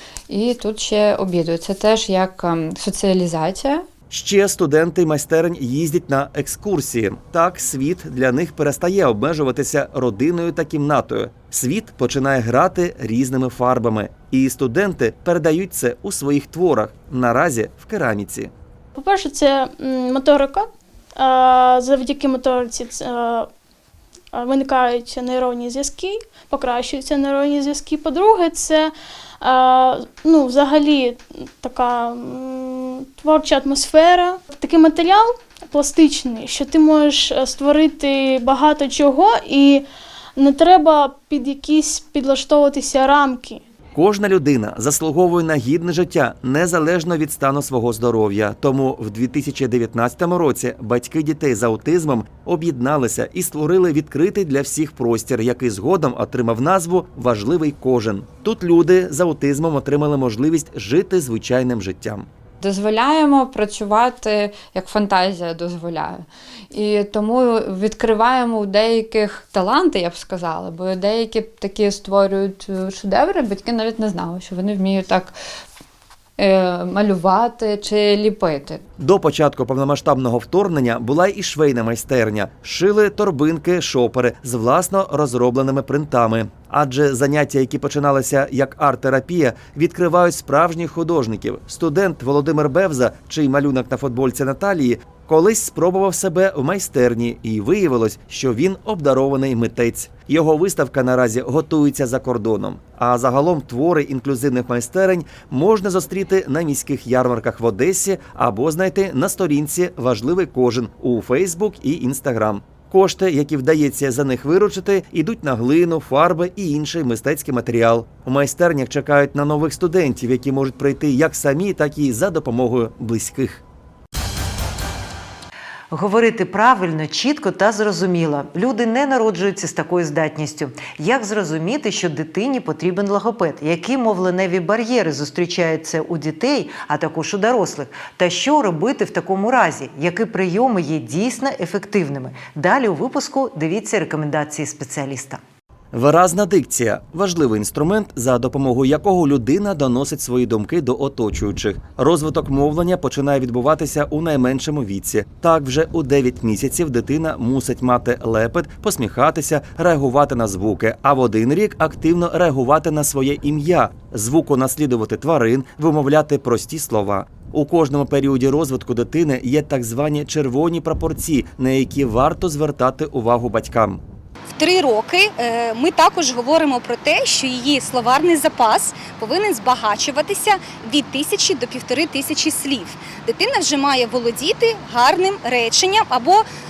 І тут ще обідують. Це теж як ем, соціалізація. Ще студенти майстерень їздять на екскурсії. Так світ для них перестає обмежуватися родиною та кімнатою. Світ починає грати різними фарбами, і студенти передають це у своїх творах наразі в кераміці. По-перше, це моторика. Завдяки моториці виникають нейронні зв'язки, покращуються нейронні зв'язки. По-друге, це ну, взагалі така творча атмосфера. Такий матеріал пластичний, що ти можеш е, створити багато чого і не треба під якісь підлаштовуватися рамки. Кожна людина заслуговує на гідне життя незалежно від стану свого здоров'я. Тому в 2019 році батьки дітей з аутизмом об'єдналися і створили відкритий для всіх простір, який згодом отримав назву Важливий кожен. Тут люди з аутизмом отримали можливість жити звичайним життям. Дозволяємо працювати, як фантазія дозволяє. І тому відкриваємо у деяких таланти, я б сказала, бо деякі такі створюють е, шедеври, батьки навіть не знали, що вони вміють так малювати чи ліпити. До початку повномасштабного вторгнення була і швейна майстерня. Шили торбинки, шопери з власно розробленими принтами. Адже заняття, які починалися як арт-терапія, відкривають справжніх художників. Студент Володимир Бевза, чий малюнок на футбольці Наталії, колись спробував себе в майстерні, і виявилось, що він обдарований митець. Його виставка наразі готується за кордоном. А загалом твори інклюзивних майстерень можна зустріти на міських ярмарках в Одесі або знайти на сторінці Важливий кожен у Фейсбук і Інстаграм. Кошти, які вдається за них виручити, ідуть на глину, фарби і інший мистецький матеріал. У майстернях чекають на нових студентів, які можуть прийти як самі, так і за допомогою близьких. Говорити правильно, чітко та зрозуміло. Люди не народжуються з такою здатністю. Як зрозуміти, що дитині потрібен логопед? Які мовленеві бар'єри зустрічаються у дітей, а також у дорослих? Та що робити в такому разі? Які прийоми є дійсно ефективними? Далі у випуску дивіться рекомендації спеціаліста. Виразна дикція важливий інструмент, за допомогою якого людина доносить свої думки до оточуючих. Розвиток мовлення починає відбуватися у найменшому віці. Так, вже у 9 місяців дитина мусить мати лепет, посміхатися, реагувати на звуки, а в один рік активно реагувати на своє ім'я, звуку наслідувати тварин, вимовляти прості слова. У кожному періоді розвитку дитини є так звані червоні прапорці, на які варто звертати увагу батькам. В три роки е, ми також говоримо про те, що її словарний запас повинен збагачуватися від тисячі до півтори тисячі слів. Дитина вже має володіти гарним реченням або